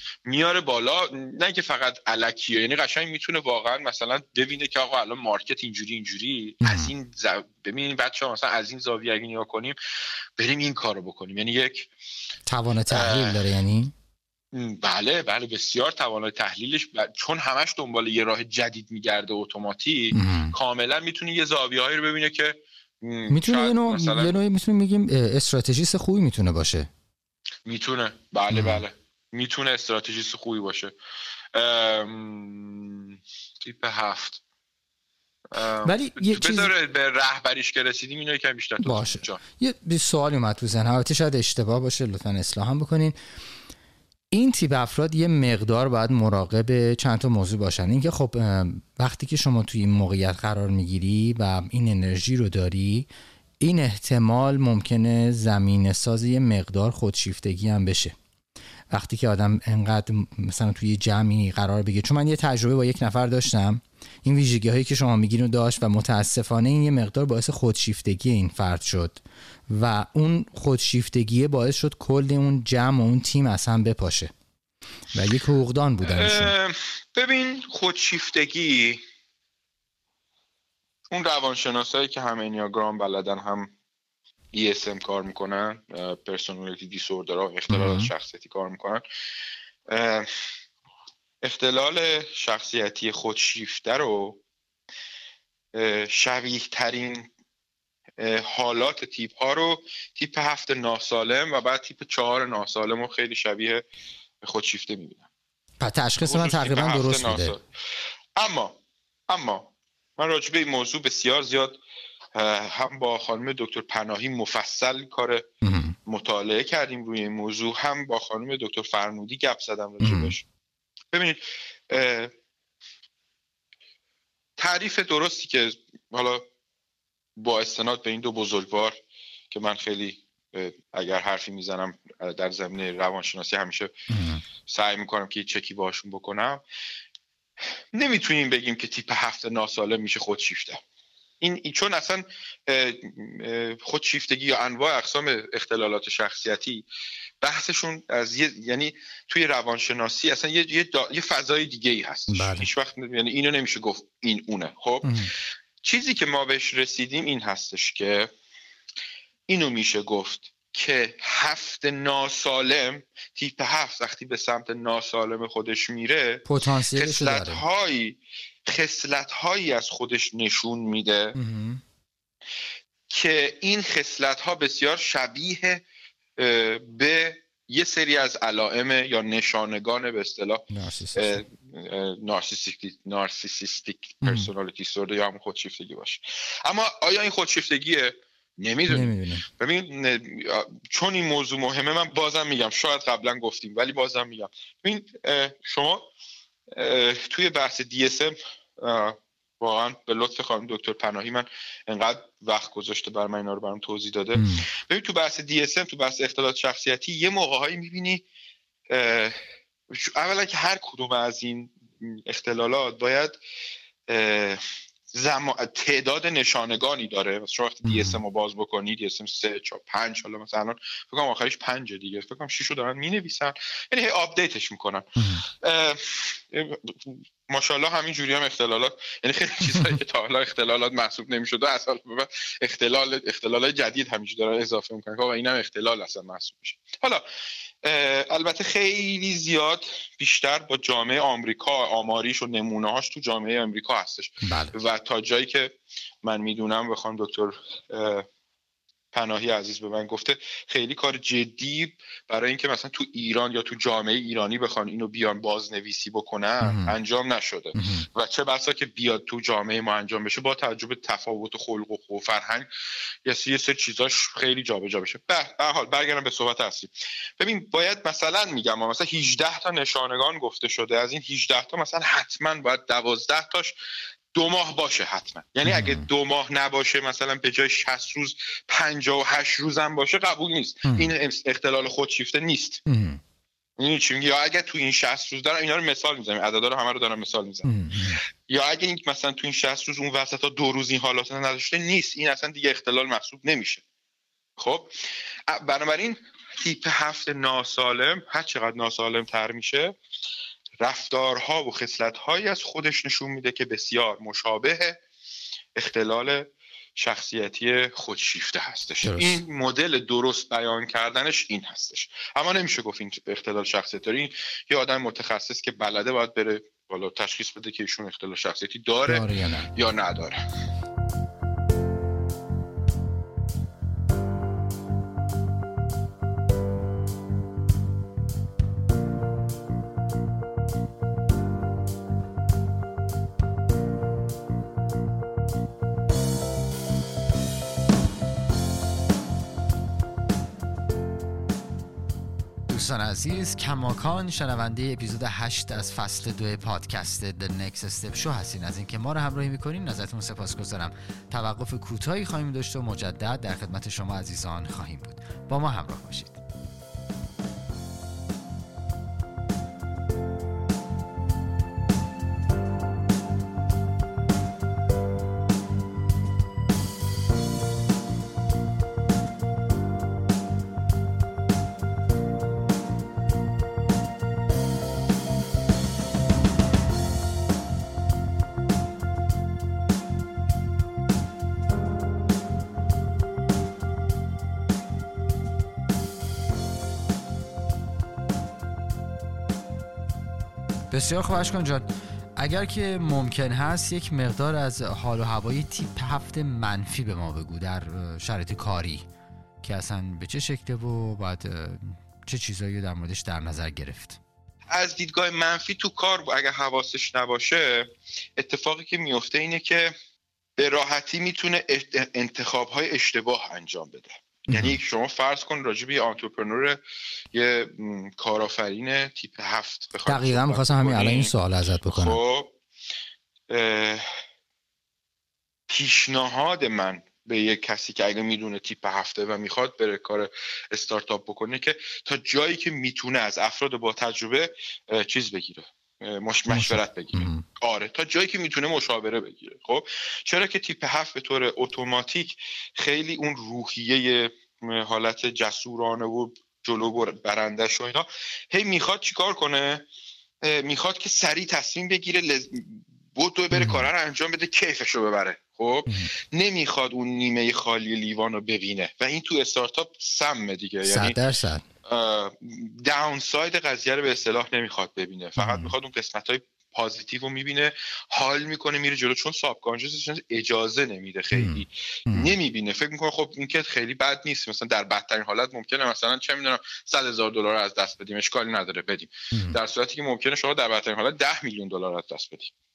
میاره بالا. نه که فقط علکیه یعنی قشنگ می‌تونه واقعا مثلا ببینه که آقا الان مارکت اینجوری اینجوری. از این ز... ببینید بچه ها مثلا از این زاویه اگه نگاه کنیم بریم این کارو بکنیم. یعنی یک توان تحلیل داره یعنی؟ بله بله بسیار توانای تحلیلش چون همش دنبال یه راه جدید میگرده اتوماتیک کاملا می‌تونه یه زاویه هایی رو ببینه که می‌تونه یه نوع مثلا... می‌تونیم میگیم استراتژیست خوبی می‌تونه باشه. می‌تونه. بله بله. می‌تونه استراتژیست خوبی باشه. تیپ هفت. ولی یه چیز به رهبریش که رسیدیم اینو یکم بیشتر باشه. یه سوالی اومد تو ذهن البته شاید اشتباه باشه لطفا اصلاح هم بکنین. این تیپ افراد یه مقدار باید مراقب چند تا موضوع باشن. اینکه خب وقتی که شما توی این موقعیت قرار می‌گیری و این انرژی رو داری این احتمال ممکنه زمین سازی مقدار خودشیفتگی هم بشه. وقتی که آدم انقدر مثلا توی جمعی قرار بگیره چون من یه تجربه با یک نفر داشتم این ویژگی هایی که شما میگین رو داشت و متاسفانه این یه مقدار باعث خودشیفتگی این فرد شد و اون خودشیفتگی باعث شد کل اون جمع و اون تیم از هم بپاشه. و یک حقوقدان بودن ببین خودشیفتگی اون روانشناسایی که هم انیاگرام بلدن هم ESM کار می‌کنن پرسونالیتی دیسوردر ها اختلال شخصیتی کار می‌کنن. اختلال شخصیتی خودشیفته رو شبیه ترین حالات تیپ ها رو تیپ هفت ناسالم و بعد تیپ چهار ناسالم رو خیلی شبیه خودشیفته می‌بینم تشخیص من تقریبا درست بوده. اما اما من راجع به این موضوع بسیار زیاد هم با خانم دکتر پناهی مفصل کار مطالعه کردیم روی این موضوع هم با خانم دکتر فرمودی گپ زدم راجبش ببینید تعریف درستی که حالا با استناد به این دو بزرگوار که من خیلی اگر حرفی می‌زنم در زمینه روانشناسی همیشه سعی می‌کنم که چکی باشون بکنم. نمی‌تونیم بگیم که تیپ هفت ناسالم میشه خودشیفته این چون اصلا خودشیفتگی یا انواع اقسام اختلالات شخصیتی بحثشون از یعنی توی روانشناسی اصلا یه, یه, یه فضای دیگه ای هست. بله. هیچ وقت یعنی اینو نمیشه گفت این اونه. خب؟ چیزی که ما بهش رسیدیم این هستش که اینو میشه گفت که هفت ناسالم تیپ هفت وقتی به سمت ناسالم خودش میره پتانسیلش هایی خصلت هایی از خودش نشون میده که این خصلت ها بسیار شبیه به یه سری از علائم یا نشانگان به اصطلاح نارسیسیستیک پرسونالیتی سورده یا هم خودشیفتگی باشه. اما آیا این خودشیفتگیه؟ نمی‌دونیم ببین چون این موضوع مهمه من بازم میگم. شاید قبلا گفتیم ولی بازم میگم. ببین شما توی بحث DSM واقعا به لطف خانم دکتر پناهی من انقدر وقت گذاشته بر من اینا رو برام توضیح داده. ببین تو بحث DSM تو بحث اختلالات شخصیتی یه موقعهایی می‌بینی اولا که هر کدوم از این اختلالات باید زم... تعداد نشانگانی داره. شما وقتی دی اس رو باز بکنید دی اس ام 3 4 5 حالا مثلا فکر کنم آخرش 5 دیگه. فکر کنم 6 رو دارن می‌نویسن. یعنی هی آپدیتش می‌کنن. ماشاءالله همین جوری هم اختلالات یعنی خیلی چیزایی که تا حالا اختلالات محسوب نمی‌شد اصلا اختلال اختلال جدید همیشه دارن اضافه می‌کنن و اینم اختلال اصلا محسوب میشه حالا البته خیلی زیاد بیشتر با جامعه آمریکا آماریش و نمونه هاش تو جامعه آمریکا هستش بله. و تا جایی که من می‌دونم بخوام دکتر پناهی عزیز به من گفته خیلی کار جدی برای اینکه مثلا تو ایران یا تو جامعه ایرانی بخوان اینو بیان بازنویسی بکنن انجام نشده. و چه بسا که بیاد تو جامعه ما انجام بشه با تجربه تفاوت خلق و فرهنگ یه سری چیزاش خیلی جابجا بشه. به حال برگردم به صحبت اصلی. ببین باید مثلا میگم مثلا 18 تا نشانگان گفته شده از این 18 تا مثلا حتما باید 12 تاش دو ماه باشه حتما. یعنی اگه دو ماه نباشه مثلا به جای 60 روز 58 روز هم باشه قبول نیست. این اختلال خودشیفته نیست. این چی یا اگه تو این 60 روز دارم اینا رو مثال می‌زنم. عددا رو همه رو دارم مثال می‌زنم. یا اگه این مثلا تو این 60 روز اون وسط ها دو روز این حالات نداشته نیست. این اصلا دیگه اختلال محسوب نمیشه. خب؟ بنابراین تیپ هفت ناسالم هر چقدر ناسالم تر میشه رفتارها و خصلتهایی از خودش نشون میده که بسیار مشابه اختلال شخصیتی خودشیفته هستش. درست. این مدل درست بیان کردنش این هستش. اما نمیشه گفت این اختلال شخصیتی. این یه آدم متخصص که بلده باید بره بالا تشخیص بده که ایشون اختلال شخصیتی داره, داره یا, یا نداره. عزیز کماکان شنونده اپیزود 8 از فصل دو پادکست The Next Step Show هستین. از اینکه ما رو همراهی می‌کنین ازتون سپاسگزارم. توقف کوتاهی خواهیم داشت و مجدد در خدمت شما عزیزان خواهیم بود. با ما همراه باشید. بسیار خوب اشکان جان اگر که ممکن هست یک مقدار از حال و هوای تیپ هفت منفی به ما بگو در شرایط کاری که اصلا به چه شکله و باید چه چیزایی در موردش در نظر گرفت؟ از دیدگاه منفی تو کار اگر حواسش نباشه اتفاقی که میفته اینه که به راحتی می‌تونه انتخاب های اشتباه انجام بده. یعنی شما فرض کن راجع به یه آنترپرنور یه کارآفرین تیپ هفت دقیقا می‌خواستم همین الان این سوال ازت بکنم. خب پیشنهاد من به یه کسی که اگه می‌دونه تیپ هفته و می‌خواد بره کار استارتاپ بکنه که تا جایی که می‌تونه از افراد با تجربه چیز بگیره. مش مشورت بگیره. آره تا جایی که می‌تونه مشاوره بگیره. خب چرا که تیپ هفت به طور اتوماتیک خیلی اون روحیه حالت جسورانه و جلو برندش و اینا هی می‌خواد چیکار کنه؟ می‌خواد که سریع تصمیم بگیره لز... بود تو بره کاره رو انجام بده کیفش رو ببره. خب نمی‌خواد اون نیمه خالی لیوان رو ببینه. و این تو استارتاپ سمه دیگه. یعنی درصد. داون ساید قضیه رو به اصطلاح نمی‌خواد ببینه. فقط می‌خواد اون قسمت های پازیتیو رو می‌بینه حال می‌کنه میره جلو. چون ساب اجازه نمیده خیلی. نمی‌بینه. فکر می‌کنه خب این که خیلی بد نیست. مثلا در بدترین حالت ممکنه مثلا چه می‌دونم 100 هزار دلار از دست بدیم. اشکالی نداره. بدیم در صورتی که ممکنه شما در بدترین حالت 10 میلیون دلار از دست بدیم.